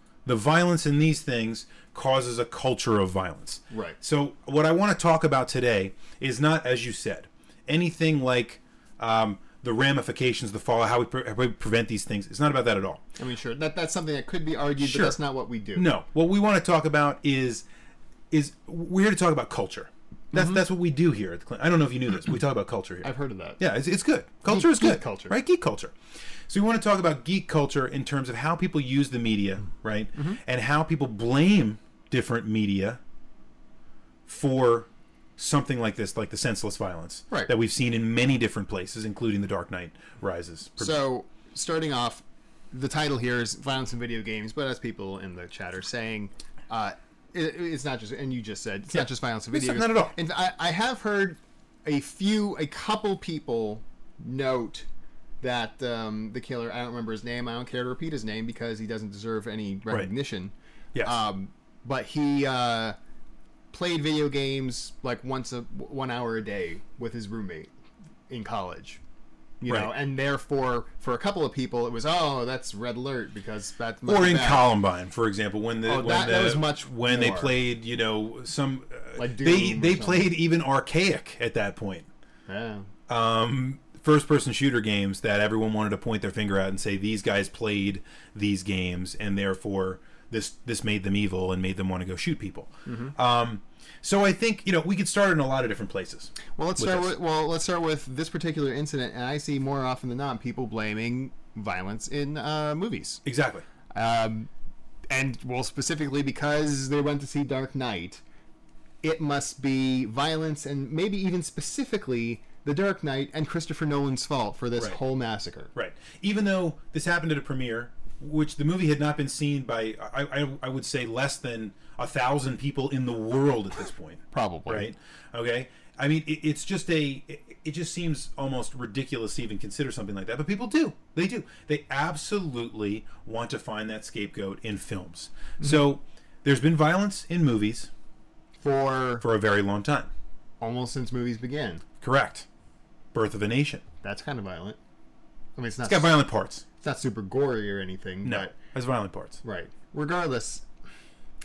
the violence in these things causes a culture of violence. Right. So, what I want to talk about today is not, as you said, anything like um, the ramifications, the fallout, how we, pre- how we prevent these things. It's not about that at all. I mean, sure, that that's something that could be argued, Sure. but that's not what we do. No, what we want to talk about is is we're here to talk about culture. That's that's what we do here at the clinic. I don't know if you knew this. We talk about culture here. Mm-hmm. I've heard of that. Yeah, it's, it's good. Culture is geek good. culture. Right? Geek culture. So we want to talk about geek culture in terms of how people use the media, right? Mm-hmm. And how people blame different media for something like this, like the senseless violence Right. that we've seen in many different places, including The Dark Knight Rises. So, starting off, the title here is "Violence in Video Games," but as people in the chat are saying, uh, it, it's not just. And you just said it's Yeah. not just violence in It's video not- games. not at all. And I, I have heard a few, a couple people note that um, the killer. I don't remember his name. I don't care to repeat his name because he doesn't deserve any recognition. Yes. Um, but he uh, played video games like once a one hour a day with his roommate in college. You know, Right. and therefore, for a couple of people, it was oh, that's red alert because that's must or be in bad." Columbine, for example, when the when Oh, that- the, that was much when they more. played, you know, some uh, Like Doom they or they something. played even archaic at that point. Yeah. Um, first person shooter games that everyone wanted to point their finger at and say these guys played these games and therefore this this made them evil and made them want to go shoot people. Mm-hmm. Um, so I think you know we could start in a lot of different places. Well, let's with start this. with well, let's start with this particular incident, and I see more often than not people blaming violence in uh, movies. exactly. um, and well, specifically because they went to see Dark Knight, it must be violence and maybe even specifically the Dark Knight and Christopher Nolan's fault for this Right. whole massacre. Right. Even though this happened at a premiere, which the movie had not been seen by, I, I, I would say, less than a thousand people in the world at this point. Probably. Right. Okay. I mean, it, it's just a. It, it just seems almost ridiculous to even consider something like that, but people do. They do. They absolutely want to find that scapegoat in films. So there's been violence in movies For, for a very long time. almost since movies began. Correct. Birth of a Nation. That's kind of violent. I mean, it's not It's got violent parts. it's not super gory or anything. No, But it has violent parts. Right. Regardless,